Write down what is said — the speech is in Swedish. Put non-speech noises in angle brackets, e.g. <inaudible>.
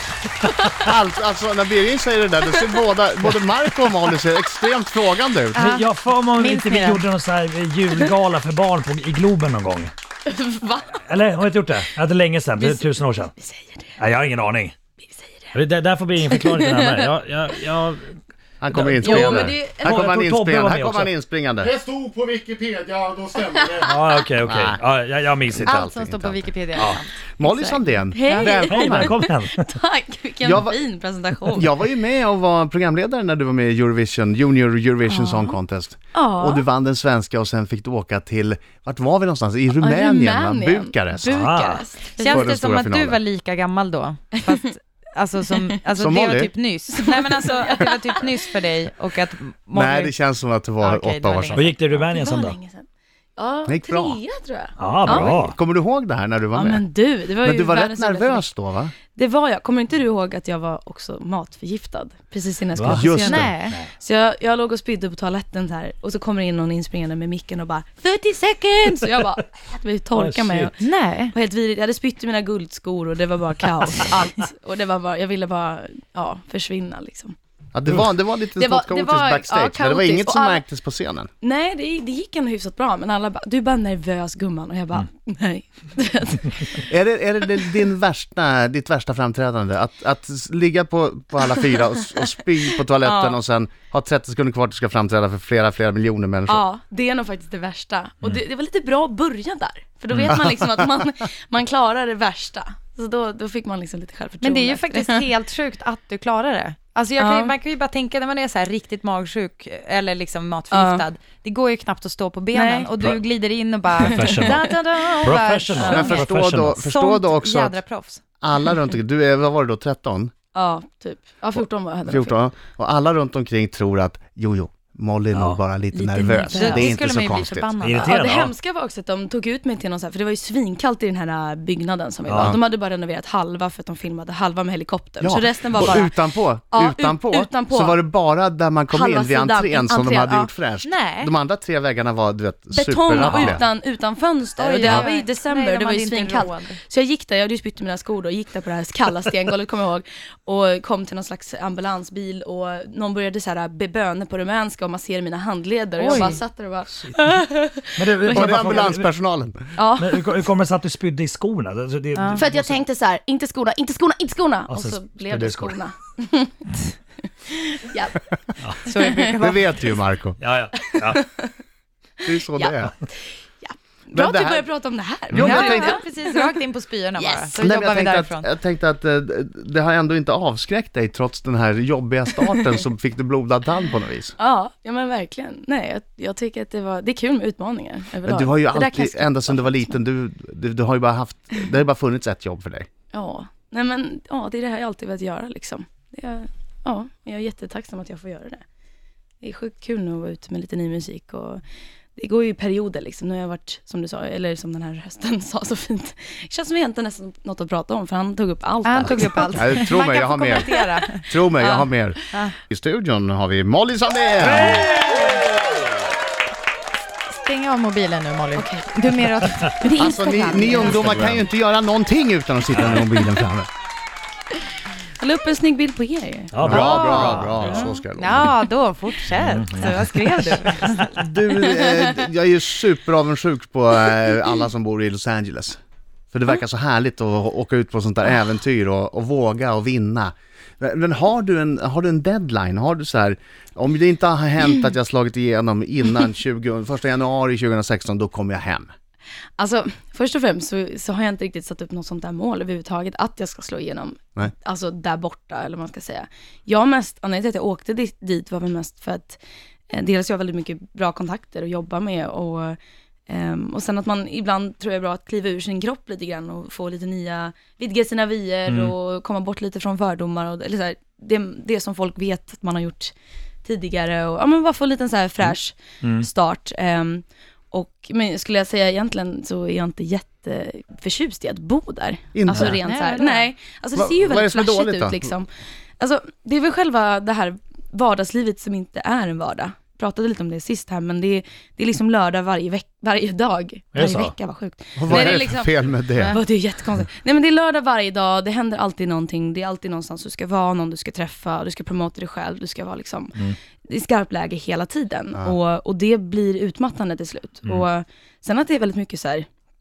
Alltså, alltså när Birgit säger det där, då ser båda, både Marco och Molly ser extremt frågande ut. Men Jag har för mig om Minns inte ni vi det? gjorde någon sån här julgala för barn på, i Globen någon gång. <laughs> Va? Eller har vi inte gjort det? Ja, det är länge sedan, det är Vi- tusen år sedan. Vi säger det. Nej, jag har ingen aning. Vi säger det. Det, där får bli ingen förklaring med. Jag, jag, jag, Han kommer inspringande. det- Här kommer han inspringande. Här kommer han inspringande. Det stod på Wikipedia, då stämmer det. <laughs> ja, okej, okej. Ja, jag, jag minns inte Allt allt. som står på Wikipedia Ja. Molly. Sandén, Hej. Välkommen. välkommen! <laughs> Tack, vilken Jag var- fin presentation. Jag var ju med och var programledare när du var med i Eurovision, Junior Eurovision Ja. Song Contest. Ja. Och du vann den svenska och sen fick du åka till, vart var vi någonstans? I Rumänien? Rumänien. Bukarest. Bukarest. För Känns det som att du finalen. var lika gammal då? Fast, alltså som, <laughs> alltså Som det var typ nyss. Nej men alltså att det var typ nyss för dig och att Molly... Nej, det känns som att det var Okej, det åtta var år sedan. Vad gick det i Rumänien Det sen då? Ja, Det gick trea bra. tror jag. Ja, bra. Kommer du ihåg det här när du var Ja med? men du, det var Men ju du var rätt världens roligaste nervös då va? Det var jag. Kommer inte du ihåg att jag var också matförgiftad? Precis innan jag Va? skulle på Just scenen. det. Nej. Så jag, jag låg och spydde på toaletten så här och så kommer in någon inspringande med micken och bara 30 seconds! Och jag bara, jag vill torka Oh, mig. shit. Och, Nej. och helt vidrigt. Jag hade spytt i mina guldskor och det var bara kaos. <laughs> Allt. Och det var bara, jag ville bara, ja, försvinna liksom. Ja, det var, det var lite Det var- kaotiskt det var- backstage, ja, men det var kaotiskt. inget som alla- märktes på scenen. Nej, det, det gick ändå hyfsat bra, men alla bara, du är bara nervös gumman. Och jag bara, nej. <laughs> Är det, är det din värsta, ditt värsta framträdande? Att, att ligga på, på alla fyra och, och spy på toaletten Ja. och sen ha 30 sekunder kvar till du ska framträda för flera, flera miljoner människor? Ja, det är nog faktiskt det värsta. Och det, det var lite bra att börja där. För då vet man liksom att man, <laughs> man klarar det värsta. Så då, då fick man liksom lite Men självförtroende. det är ju faktiskt <laughs> helt sjukt att du klarar det. Alltså jag kan, ju- Ja. man kan ju bara tänka när man är så här riktigt magsjuk eller liksom matförgiftad. Det går ju knappt att stå på benen Nej. och du glider in och bara... Professional. Da, da, da, och bara- Professional. Men förstå då, förstå då också jädra att proffs. alla runt omkring, du är, vad var det då, 13? Ja, typ. Ja, 14 var jag. hade 14? Och alla runt omkring tror att, jo jo, Molly är Ja. nog bara lite, Lite nervös. nervös. Det är det inte så konstigt. förbannad. Ja, det Ja. hemska var också att de tog ut mig till någon så här, för det var ju svinkallt i den här äh, byggnaden som vi Ja. var. De hade bara renoverat halva för att de filmade halva med helikoptern. Så resten var och bara utanpå, Ja, ut- utanpå, utanpå. så var det bara där man kom Halva in vid sidan, entrén som de entrén, hade ja. gjort fräscht. Nej. De andra tre väggarna var, du vet, betong utan, utan fönster. Oj, det ja. var i Nej, december, de det var ju svinkallt. Så jag gick där, jag hade ju spytt i mina skor då, och gick där på det här kalla stengolvet, kommer jag ihåg. Och kom till någon slags ambulansbil och någon började så här be böner på rumänska och massera mina handleder. Och jag bara satt där och bara, Men det, Var det ambulanspersonalen? ja. Men hur kommer det sig att du spydde i skorna? Alltså, det, Ja. För att jag tänkte så här, inte skorna, inte skorna, inte skorna! Och Och så så blev det skorna. <laughs> ja. Så det vet du ju Marco. Ja, ja. ja. <laughs> Det är så Ja. det är. Bra Men att vi börjar prata om det här. Jo, men Ja, jag tänkte- ja, precis. Rakt in på spyorna bara. Yes. Så Nej, men jobbar vi jag, därifrån. tänkte att, jag tänkte att eh, det har ändå inte avskräckt dig trots den här jobbiga starten så fick du blodad tand på något vis. Ja, ja men verkligen. Nej, jag, jag tycker att det var, det är kul med utmaningar Men överlag. du har ju alltid, ända sedan du var liten, du, du, du har ju bara haft, det har bara funnits ett jobb för dig. Ja, nej men ja, det är det här jag alltid velat göra liksom. Är, ja, jag är jättetacksam att jag får göra det. Det är sjukt kul nu att vara ute med lite ny musik och det går ju i perioder liksom. Nu har jag varit, som du sa, eller som den här rösten <laughs> sa så fint. Det känns som vi inte nästan något att prata om för han tog upp allt. Han tog upp allt. <laughs> Nej, tro mig, jag har mer. Tro mig, jag Ja. har mer. I studion har vi Molly Sandén! Stäng av mobilen nu Molly. Okej. Du är mer åt... Men det är Alltså ni, Instagram. ni ungdomar kan ju inte göra någonting utan att sitta med mobilen framme. Jag la upp en snygg bild på er ju. ja, Bra, bra. bra, bra, så ska det vara. Ja, då fortsätt. Så vad skrev du? Du, eh, jag är ju superavundsjuk på eh, alla som bor i Los Angeles. För det verkar så härligt att åka ut på sånt där äventyr och, och våga och vinna. Men men har du, en, har du en deadline? Har du så här, om det inte har hänt att jag slagit igenom innan 20, 1 januari 2016, då kommer jag hem. Alltså, först och främst så, så har jag inte riktigt satt upp något sånt där mål överhuvudtaget, att jag ska slå igenom, Nej. alltså där borta, eller vad man ska säga. Jag mest, anledningen till att jag åkte dit, dit var väl mest för att eh, dels jag har väldigt mycket bra kontakter att jobba med och, ehm, och sen att man ibland tror jag är bra att kliva ur sin kropp lite grann och få lite nya, vidga sina vyer Mm. och komma bort lite från fördomar och eller så här, det, det som folk vet att man har gjort tidigare och ja men bara få en liten så här fräsch Mm. start. Ehm, och, men skulle jag säga egentligen så är jag inte jätteförtjust i att bo där. Inte? Alltså rent Nej, så här, nej. Alltså det Va- ser ju vad det väldigt flashigt dåligt då? ut liksom. Alltså det är väl själva det här vardagslivet som inte är en vardag. Jag pratade lite om det sist här, men det är, det är liksom lördag varje, veck, varje dag. Varje så? vecka, vad sjukt. Och vad Nej, är det för liksom- fel med det? Ja, det är jättekonstigt. Nej men det är lördag varje dag, det händer alltid någonting, det är alltid någonstans du ska vara, någon du ska träffa, du ska promota dig själv, du ska vara liksom Mm. I skarpt läge hela tiden. Ja. Och, och det blir utmattande till slut. Mm. Och sen att det är väldigt mycket så här,